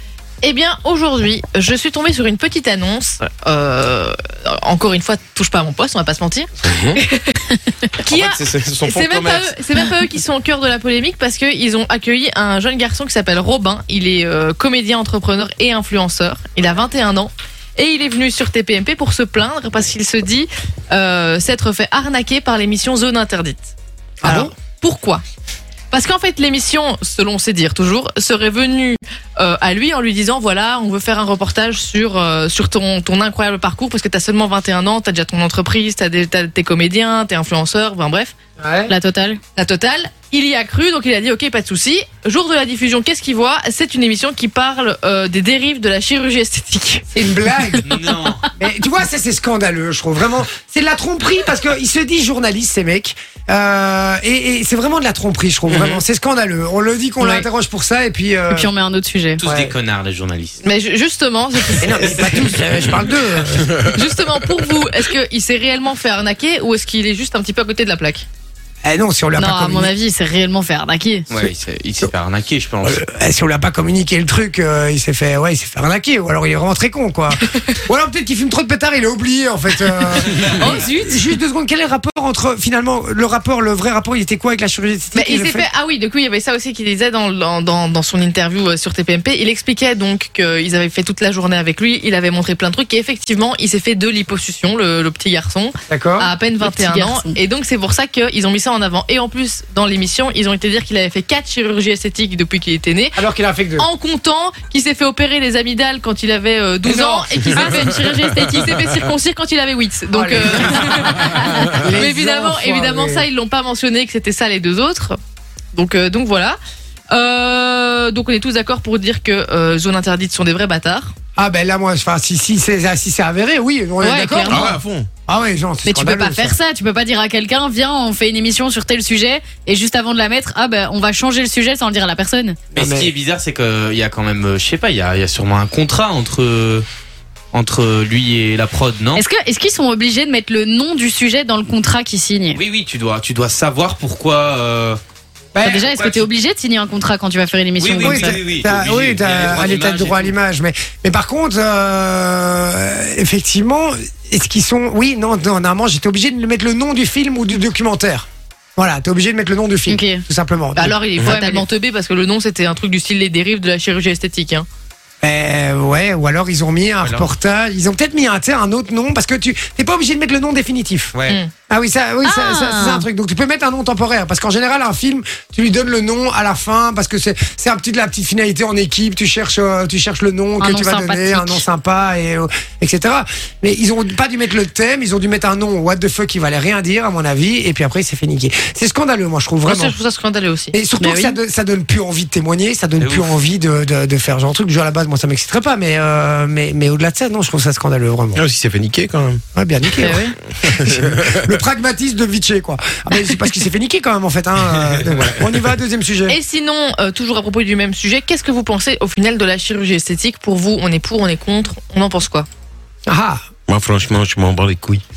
Eh bien, aujourd'hui, je suis tombée sur une petite annonce. Euh, encore une fois, touche pas à mon poste, on va pas se mentir. qui a- c'est- c'est son fonds c'est de même, pas commerce. eux, c'est même pas eux qui sont au cœur de la polémique parce qu'ils ont accueilli un jeune garçon qui s'appelle Robin. Il est euh, comédien, entrepreneur et influenceur. Il a 21 ans. Et il est venu sur TPMP pour se plaindre parce qu'il se dit euh, s'être fait arnaquer par l'émission Zone Interdite. Ah Alors, bon pourquoi Parce qu'en fait, l'émission, selon ses dires toujours, serait venue euh, à lui en lui disant voilà, on veut faire un reportage sur, euh, sur ton, ton incroyable parcours parce que t'as seulement 21 ans, t'as déjà ton entreprise, t'as des- t'as- t'es comédien, t'es influenceur, enfin bref. La totale. La totale. Il y a cru, donc il a dit ok, pas de souci. Jour de la diffusion, qu'est-ce qu'il voit C'est une émission qui parle euh, des dérives de la chirurgie esthétique. C'est une blague. Non. Mais tu vois, ça c'est scandaleux, je trouve vraiment. C'est de la tromperie parce qu'ils se disent journalistes, ces mecs. Euh, et et c'est vraiment de la tromperie, je trouve. Vraiment, c'est scandaleux. On le dit qu'on Mhm. Ouais. l'interroge pour ça et puis. euh, Et puis on met un autre sujet. Tous Ouais. des connards, les journalistes. Mais ju- justement, mais non, mais pas tous, euh, je parle d'eux. justement pour vous, est-ce qu'il s'est réellement fait arnaquer ou est-ce qu'il est juste un petit peu à côté de la plaque Eh non, si on lui a Non, pas à mon communiqué- avis, c'est réellement fait arnaquer. Ouais, il s'est- il s'est fait arnaquer, je pense. Eh, si on lui a pas communiqué le truc, euh, il s'est fait, ouais, il s'est fait arnaquer. Ou alors il est vraiment très con, quoi. Ou alors peut-être qu'il fume trop de pétard, il a oublié en fait. euh. Oh zut Juste deux secondes, quel est le rapport entre finalement le rapport, le vrai rapport, il était quoi avec la chirurgie esthétique Mais et il le s'est fait... Ah oui, du coup, il y avait ça aussi qu'il disait dans, dans, dans- dans son interview euh, sur TPMP. Il expliquait donc qu'ils avaient fait toute la journée avec lui. Il avait montré plein de trucs. Et effectivement, il s'est fait deux liposuctions, le, le petit garçon, D'accord. à à peine petit 21 ans. garçon. Et donc, c'est pour ça qu'ils ont mis ça en avant. Et en plus, dans l'émission, ils ont été dire qu'il avait fait quatre chirurgies esthétiques depuis qu'il était né. Alors qu'il a fait que deux. En comptant qu'il s'est fait opérer les amygdales quand il avait euh, 12 Mais non. ans et qu'il s'est fait une chirurgie esthétique, qu'il s'est fait circoncire quand il avait 8. Donc, Oh, les- euh, Les mais évidemment, enfoirés. évidemment ça, ils l'ont pas mentionné que c'était ça les deux autres. Donc, euh, donc voilà. Euh, donc on est tous d'accord pour dire que euh, Zone Interdite sont des vrais bâtards. Ah ben là moi, enfin si si c'est si c'est avéré, oui, on est Ouais, d'accord. clairement. Ah ouais. fond. Ah ouais, genre. c'est Mais tu peux scandaleux, pas faire ça, tu peux pas dire à quelqu'un, viens, on fait une émission sur tel sujet, et juste avant de la mettre, ah ben on va changer le sujet sans le dire à la personne. Mais, Non, mais- ce qui est bizarre, c'est qu'il y a quand même, euh, je sais pas, il y a, il y a sûrement un contrat entre, entre lui et la prod, non Est-ce que est-ce qu'ils sont obligés de mettre le nom du sujet dans le contrat qu'ils signent Oui, oui, tu dois, tu dois savoir pourquoi. euh, Ben, Enfin, Déjà, est-ce que ouais, tu- t'es obligé de signer un contrat quand tu vas faire une émission Oui, comme oui, ça t'as- oui, oui, t'as- t'es obligé, oui, il y a les t'as droits à l'état de d'image et droit à tout. l'image, mais mais par contre, euh, effectivement, est-ce qu'ils sont Oui, non, non, normalement, j'étais obligé de mettre le nom du film ou du documentaire. Voilà, t'es obligé de mettre le nom du film, Ok. tout simplement. Bah alors il est Ouais, totalement mais- teubé parce que le nom c'était un truc du style les dérives de la chirurgie esthétique. hein. Euh, ouais, ou alors ils ont mis un Alors. reportage, ils ont peut-être mis un, tu sais, un autre nom parce que tu t'es pas obligé de mettre le nom définitif. Ouais. Hmm. Ah oui, ça, oui, ça- Ah. ça, c'est un truc. Donc tu peux mettre un nom temporaire parce qu'en général un film, tu lui donnes le nom à la fin parce que c'est c'est un petit de la petite finalité en équipe. Tu cherches euh, tu cherches le nom Un que nom tu vas donner, sympathique. un nom sympa et euh, etc. Mais ils ont pas dû mettre le thème, ils ont dû mettre un nom what the fuck qui valait rien dire à mon avis et puis après il s'est fait niquer. C'est scandaleux, moi je trouve Moi, ça, vraiment. je trouve ça scandaleux aussi. Et surtout Mais que oui. ça, donne, ça donne plus envie de témoigner, ça donne De plus ouf. envie de, de, de faire genre un truc. Déjà à la base, moi ça m'exciterait pas, mais, euh, mais, mais au-delà de ça, non, je trouve ça scandaleux vraiment. Ah, aussi, s'est fait niquer quand même. Ouais, bien Eh niqué. oui. Le pragmatisme de Vichy, quoi. Ah, mais c'est parce qu'il s'est fait niquer quand même en fait. Hein. Euh, donc voilà. On y va, deuxième sujet. Et sinon, euh, toujours à propos du même sujet, qu'est-ce que vous pensez au final de la chirurgie esthétique Pour vous, on est pour, on est contre, on en pense quoi Ah, Moi, franchement, je m'en bats les couilles.